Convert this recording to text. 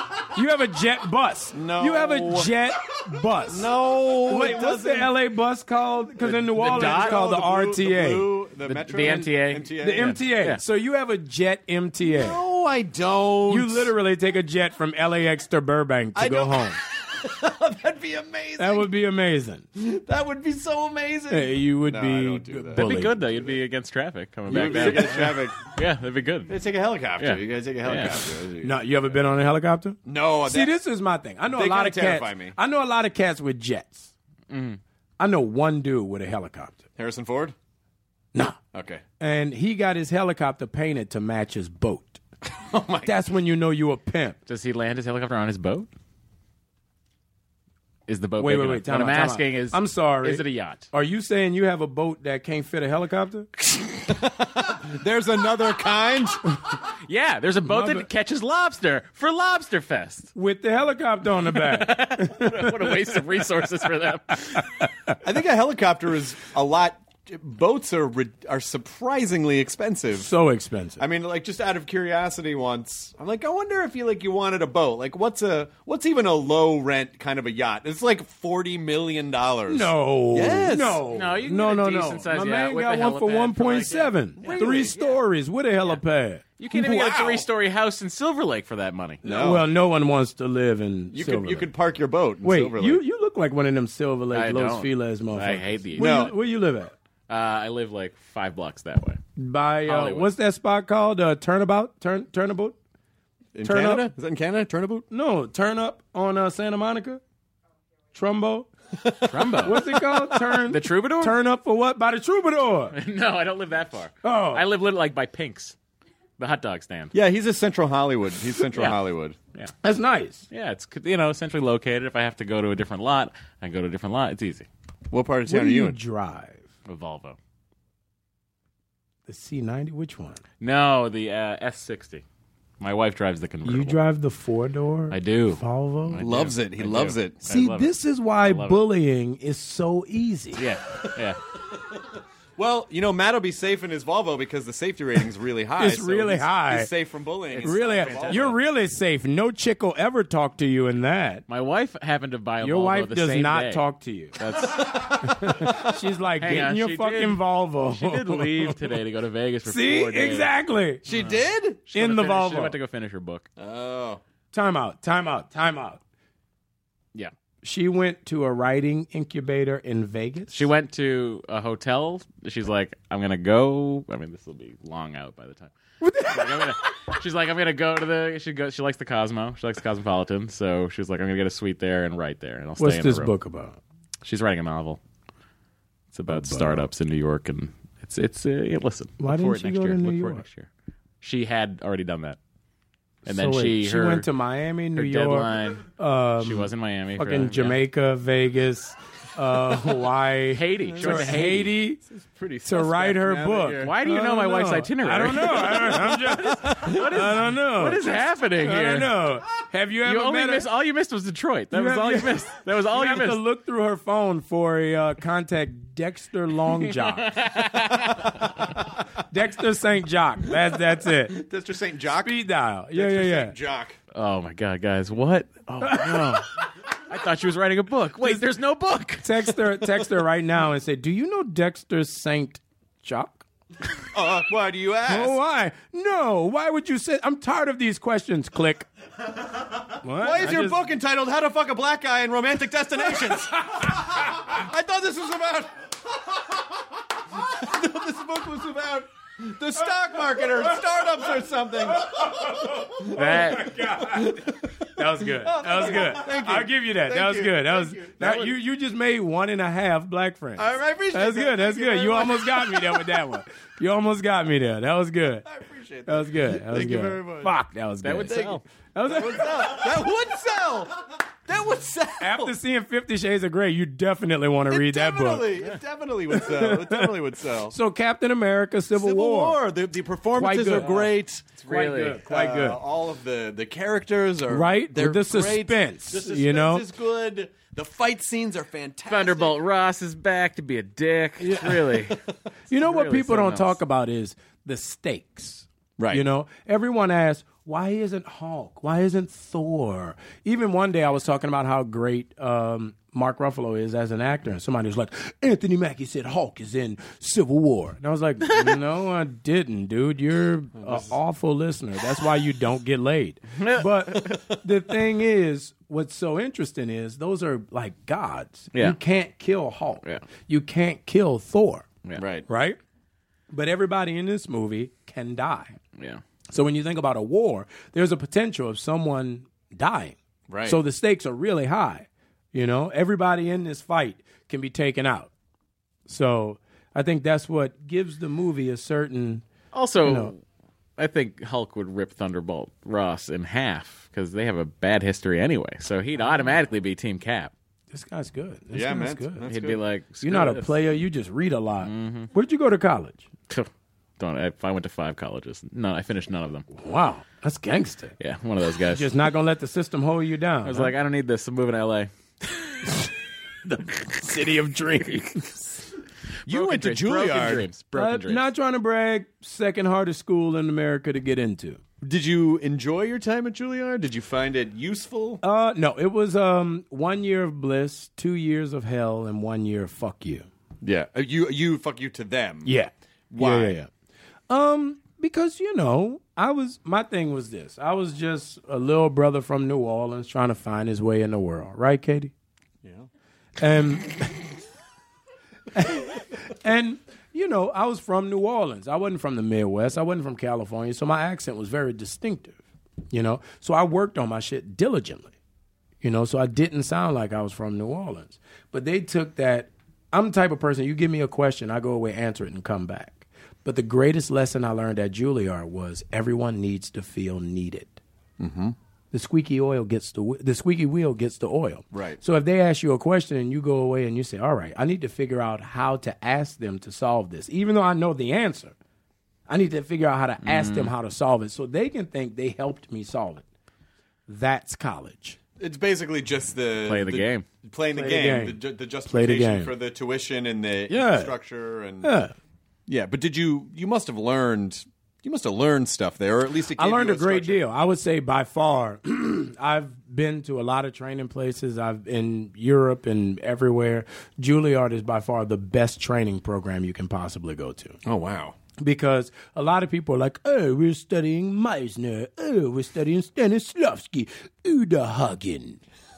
you have a jet bus. No. You have a jet bus. No. Wait, what's the LA bus called? Because in New Orleans dot? it's called the, RTA. Oh, blue, the, The- Metro, the MTA. MTA. The yeah. MTA. So you have a jet MTA. No, I don't. You literally take a jet from LAX to Burbank to I go don't- home. That'd be amazing. That would be amazing. That would be so amazing. Hey, you would No, I be don't do that. That'd bullied. That'd be good though. You'd be against traffic coming You back. would be down. against traffic. yeah, that'd be good. They take a helicopter. Yeah. You guys take a helicopter. No, you ever been on a helicopter? No, See, that- this is my thing. I know They a lot kinda of cats. terrify me. I know a lot of cats with jets. Mm. I know one dude with a helicopter. Harrison Ford. Nah. Okay. And he got his helicopter painted to match his boat. oh my That's when you know you a pimp. Does he land his helicopter on his boat? Is the boat Wait, big wait, enough? wait. Time what out, I'm time out. asking is, I'm sorry. Is it a yacht? Are you saying you have a boat that can't fit a helicopter? There's another kind. Yeah, there's a boat Mother- that catches lobster for Lobster Fest. With the helicopter on the back. What a waste of resources for them. I think a helicopter is a lot. Boats are re- are surprisingly expensive. so expensive. I mean, like just out of curiosity, once I'm like, I wonder if you like you wanted a boat. Like, what's a what's even a low rent kind of a yacht? It's like forty million dollars. No. Yes. No. No, you can no, get a no, no. decent-sized My yacht man with got a one for helipad for, like, 1.7. yeah. Three Really? Yeah. stories with a helipad. You can't even get a Wow. three-story house in Silver Lake for that money. No. Well, no one wants to live in you Silver could you Lake. could park your boat. In Wait, Silver Lake. you you look like one of them Silver Lake I Los don't. Feliz motherfuckers. I hate these. Where, No. you, where you live at? Uh, I live like five blocks that way. By uh, Hollywood. what's that spot called? Uh, turnabout, turn turnabout? in turn Canada? up? Is that in Canada? Turnabout? No, turn up on uh, Santa Monica, Trumbo. Trumbo. What's it called? Turn The Troubadour? Turn up for what? By the Troubadour. No, I don't live that far. Oh. I live literally like by Pink's, the hot dog stand. Yeah, he's a Central Hollywood. He's Central Yeah. Hollywood. That's nice. Yeah, it's you know centrally located. If I have to go to a different lot, I go to a different lot. It's easy. What part of What town do are you you in? drive? A Volvo. The C ninety. Which one? No, the uh, S60. My wife drives the convertible. You drive the four door. I do. Volvo. I Loves do. it. He I loves do. it. I See, love this is why love it. bullying is so easy. it. Yeah, yeah. Well, you know, Matt will be safe in his Volvo because the safety rating's really high. It's so really he's- high. He's safe from bullying. He's Really, safe from Volvo. you're really safe. No chick will ever talk to you in that. My wife happened to buy a Your Volvo wife the does same not day. talk to you. That's, She's like, Hang get in on, your she fucking did- Volvo. she did leave today to go to Vegas for See, four days. exactly. She did. She went in to the finish- She Volvo. went to go finish her book. Oh, Time out. Time out. Time out. Yeah, She went to a writing incubator in Vegas. she went to a hotel. She's like, I'm gonna go. I mean, this will be long out by the time. She's like, I'm gonna- she's like, I'm gonna go to the. She go. She likes the Cosmo. She likes the Cosmopolitan. So she's like, I'm gonna get a suite there and write there, and I'll stay What's in this the room. book about? She's writing a novel. It's about Oh, startups in New York, and it's it's. Uh, yeah, listen, Why look didn't for it she next go to year. New look for York? it next year. She had already done that, and then So wait, she she her, went to Miami, New her York, deadline. um, she was in Miami. for, fucking yeah. Jamaica, Vegas, uh, Hawaii, Haiti. She to went to Haiti. Haiti pretty. to write her book. Why do you I know my don't wife's itinerary? I don't know. I don't, I'm just, what is, I don't know. What is happening I here? don't know. Have you ever You only met missed. her? All you missed was Detroit. That You was have- all you you- missed. That was all you you have to missed. look through her phone for a uh, contact Dexter Longjock. Dexter St. Jock. That's that's it. That's just Saint Jock. Speed dial. Yeah, yeah, yeah. Jock. Oh my god, guys, what? Oh no. I thought she was writing a book. Wait, there's no book. Text her text her right now and say, Do you know Dexter St. Jock? Uh, why do you ask? Oh, why? No. Why would you say? I'm tired of these questions. Click. Why is I your just- book entitled "How to Fuck a Black Guy in Romantic Destinations"? I thought this was about. I thought this book was about the stock market or startups or something. That, that was good. That was good. Thank you. I'll give you that. Thank that was you. good. That Thank was you. that, you. You just made one and a half black friends. I- I appreciate That's that. good. That's Thank you good. very You much. almost got me there with that one. You almost got me there. That was good. I appreciate That was good. That was Thank good. you very much. Fuck, that was That good. would sell. That was That would sell. That would sell. That would sell. After seeing Fifty Shades of Grey, you definitely want to It read that book. definitely- It definitely would sell. It definitely would sell. So Captain America: Civil, Civil War. The, the performances Quite are good. great. It's Uh, quite Really? good. Quite good. All of the the characters are Right? They're With the great. suspense, The suspense you know? is good. The fight scenes are fantastic. Thunderbolt Ross is back to be a dick. Really. You know what really people don't something else. talk about is the stakes. Right. You know, everyone asks, why isn't Hulk? Why isn't Thor? Even one day I was talking about how great um, Mark Ruffalo is as an actor, and somebody was like, Anthony Mackie said Hulk is in Civil War. And I was like, no, I didn't, dude. You're an awful listener. That's why you don't get laid. but the thing is, what's so interesting is those are like gods. Yeah. You can't kill Hulk. Yeah. You can't kill Thor Right. right? But everybody in this movie can die. Yeah. So when you think about a war, there's a potential of someone dying. Right. So the stakes are really high. You know, everybody in this fight can be taken out. So I think that's what gives the movie a certain Also, No. I think Hulk would rip Thunderbolt Ross in half because they have a bad history anyway. So he'd automatically be Team Cap. this guy's good. This Yeah, guy's man. good. That's he'd be like, You're not a "Screw player, you just read a lot. Mm-hmm. Where did you go to college? this." Don't. I, I went to five colleges. No, I finished none of them. Wow, that's gangster. Yeah, one of those guys. Just not gonna let the system hold you down. I was Uh-huh. huh? like, I don't need this. I'm moving to LA. City of Dreams. you Broken went to dreams, Broken Juilliard. dreams. Broken Uh, dreams. Not trying to brag, second hardest school in America to get into. Did you enjoy your time at Juilliard? Did you find it useful? Uh, no, it was um one year of bliss, two years of hell, and one year of fuck you. yeah. Uh, You you fuck you to them. Yeah. Why? Yeah, yeah, yeah. Um, because you know, I was my thing was this. I was just a little brother from New Orleans trying to find his way in the world, right, Katie? Yeah. And and you know, I was from New Orleans. I wasn't from the Midwest. I wasn't from California, so my accent was very distinctive. You know, so I worked on my shit diligently. You know, so I didn't sound like I was from New Orleans. But they took that. I'm the type of person, you give me a question, I go away, answer it, and come back. But the greatest lesson I learned at Juilliard was everyone needs to feel needed. The squeaky oil gets the wh- the squeaky wheel gets the oil. Right. So if they ask you a question and you go away and you say, "All right, I need to figure out how to ask them to solve this," even though I know the answer, I need to figure out how to ask them how to solve it so they can think they helped me solve it. That's college. It's basically just the Play the game. Playing the Play the game. game. The, ju- the Play the justification game. for the tuition and the Yeah. infrastructure and Yeah. Yeah, but did you? You must have learned. You must have learned stuff there, or at least it I gave learned you a great structure. deal. I would say by far, I've been to a lot of training places. I've in Europe and everywhere. Juilliard is by far the best training program you can possibly go to Oh wow! because a lot of people are like, "Oh, we're studying Meisner. Oh, we're studying Stanislavski, Udahagen."